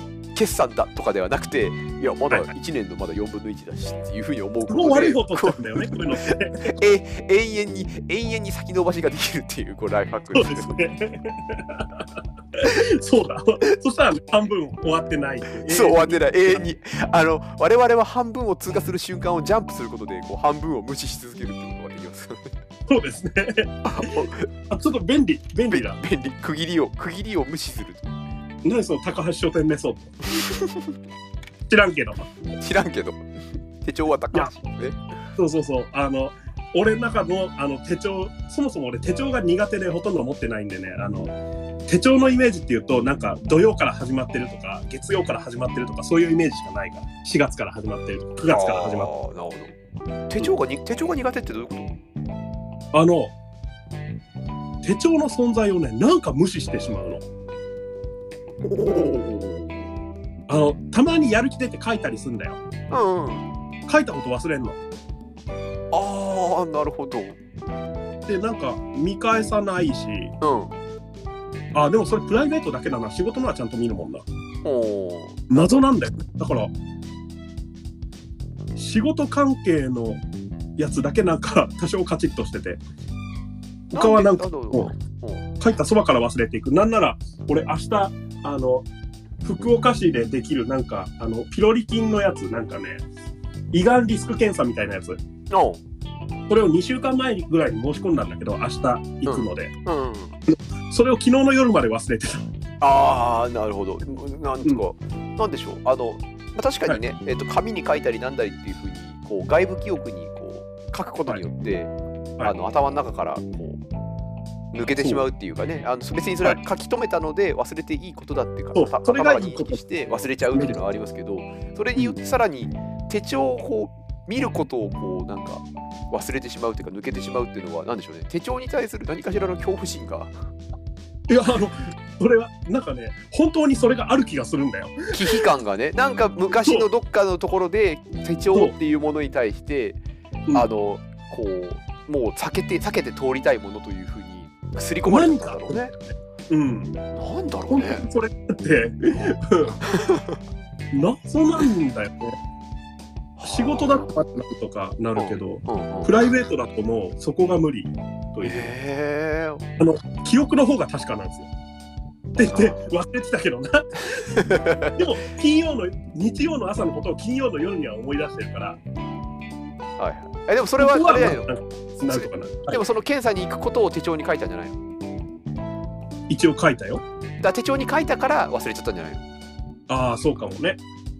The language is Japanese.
決算だとかではなくていやまだはいは1年のまだ4分の1だしっていうふうに思うこもうと悪でいことなんだよね、こういうのって。え永遠に永遠に先延ばしができるっていうこうライフハックそでうすでねすね。そうだ。そしたら半分終わってないっていう。そう終わってない永遠にあの我々は半分を通過する瞬間をジャンプすることでこう半分を無視し続けるってことができますそうですね。あ、ちょっと便利、便利だ。便利区切りを区切りを無視する何その高橋書店メソッド。知らんけど。知らんけど手帳は高橋ねそうそうそう。あの、俺の中のあの手帳、そもそも俺手帳が苦手でほとんど持ってないんでね、あの、手帳のイメージっていうと、なんか土曜から始まってるとか、月曜から始まってるとか、そういうイメージしかないから、4月から始まってるとか、9月から始まってる。あーなるほど手帳がに手帳が苦手ってどういうことあの、手帳の存在をね、なんか無視してしまうの。あの、たまにやる気出て書いたりすんだよ。うんうん書いたこと忘れんの。ああなるほどうで、なんか見返さないし、んあ、でもそれプライベートだけだな。仕事のはちゃんと見るもんな。おー謎なんだよ。だから、仕事関係のやつだけなんか 多少カチッとしてて、他はなんかでだろもううん書いたそばから忘れていく。なんなら、俺明日、あの、福岡市でできるなんか、あの、ピロリ菌のやつ、なんかね、胃がんリスク検査みたいなやつ、おうそれを2週間前ぐらいに申し込んだんだけど、明日行くので、うんそれを昨日の夜まで忘れてた。ああなるほどなんとか、なんでしょうあの、まあ、確かにね、えっと紙に書いたりなんだりっていうふうにこう外部記憶にこう書くことによって、はいあの頭の中からこう抜けてしまうっていうかねあの別にそれは書き留めたので忘れていいことだっていうか、そうたそれがいい頭に意識して忘れちゃうっていうのはありますけどそれによってさらに手帳をこう見ることをこうなんか忘れてしまうっていうか抜けてしまうっていうのは何でしょうね手帳に対する何かしらの恐怖 心がいや、あの、それは、なんかね、本当にそれがある気がするんだよ。危機感がねなんか昔のどっかのところで手帳っていうものに対してうんあのこうもう避けて避けて通りたいものというふうに刷り込まれたんだろうね。うん。なんだろう本当ね。にそれって、謎なんだよね。仕事だったらなんとかなるけど、うんうんプライベートだともうそこが無理という、へー記憶の方が確かなんですよ。って言って忘れてたけど な。でも金曜の日曜の朝のことを金曜の夜には思い出してるから、はいはいえでもそれはここあれじゃないのなんかなんとかなる。でもその検査に行くことを手帳に書いたんじゃないの一応書いたよ。だから手帳に書いたから忘れちゃったんじゃないのああ、そうかもね。